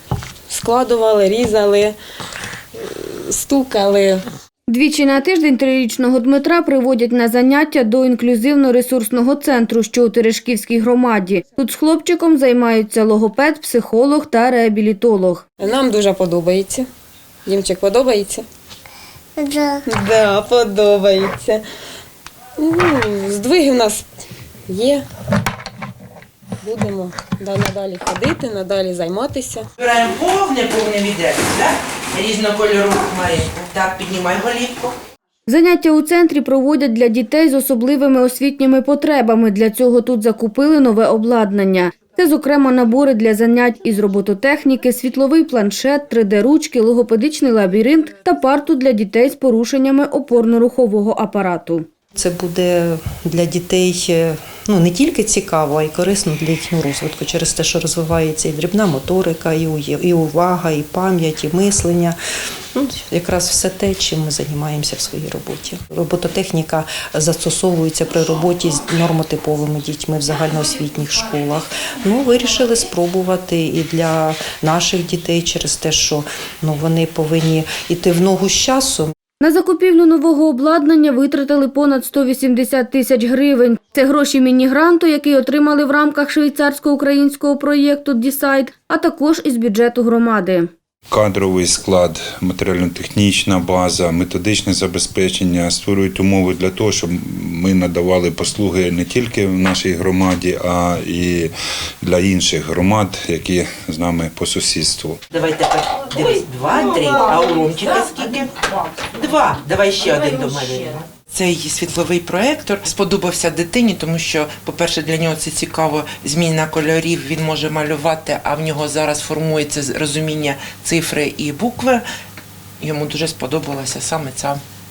складували, різали, стукали. Двічі на тиждень трирічного Дмитра приводять на заняття до інклюзивно-ресурсного центру, що у Терешківській громаді. Тут з хлопчиком займаються логопед, психолог та реабілітолог. Нам дуже подобається. Дімчик подобається? Да. Да, подобається. Ну, здвиги в нас є. Будемо да- надалі ходити, надалі займатися. Збираємо повне, повне відерце, так? Різного хмаринку. Так, піднімай голівку. Заняття у центрі проводять для дітей з особливими освітніми потребами. Для цього тут закупили нове обладнання. Це, зокрема, набори для занять із робототехніки, світловий планшет, 3D-ручки, логопедичний лабіринт та парту для дітей з порушеннями опорно-рухового апарату. Це буде для дітей е, ну, не тільки цікаво, а й корисно для їхнього розвитку через те, що розвивається і дрібна моторика, і увага, і пам'ять, і мислення. Ну, якраз все те, чим ми займаємося в своїй роботі. Робототехніка застосовується при роботі з нормотиповими дітьми в загальноосвітніх школах. Ну, вирішили спробувати і для наших дітей через те, що ну, вони повинні йти в ногу з часом. На закупівлю нового обладнання витратили понад 180 тисяч гривень. Це гроші міні-гранту, який отримали в рамках швейцарсько-українського проєкту «Дісайд», а також із бюджету громади. Кадровий склад, матеріально-технічна база, методичне забезпечення створюють умови для того, щоб ми надавали послуги не тільки в нашій громаді, а і для інших громад, які з нами по сусідству. Давай тепер дивись. Два, три. А у скільки? Два. Давай ще один до мене. Цей світловий проектор сподобався дитині, тому що, по-перше, для нього це цікаво зміна кольорів. Він може малювати, а в нього зараз формується розуміння цифри і букви. Йому дуже сподобалася саме ця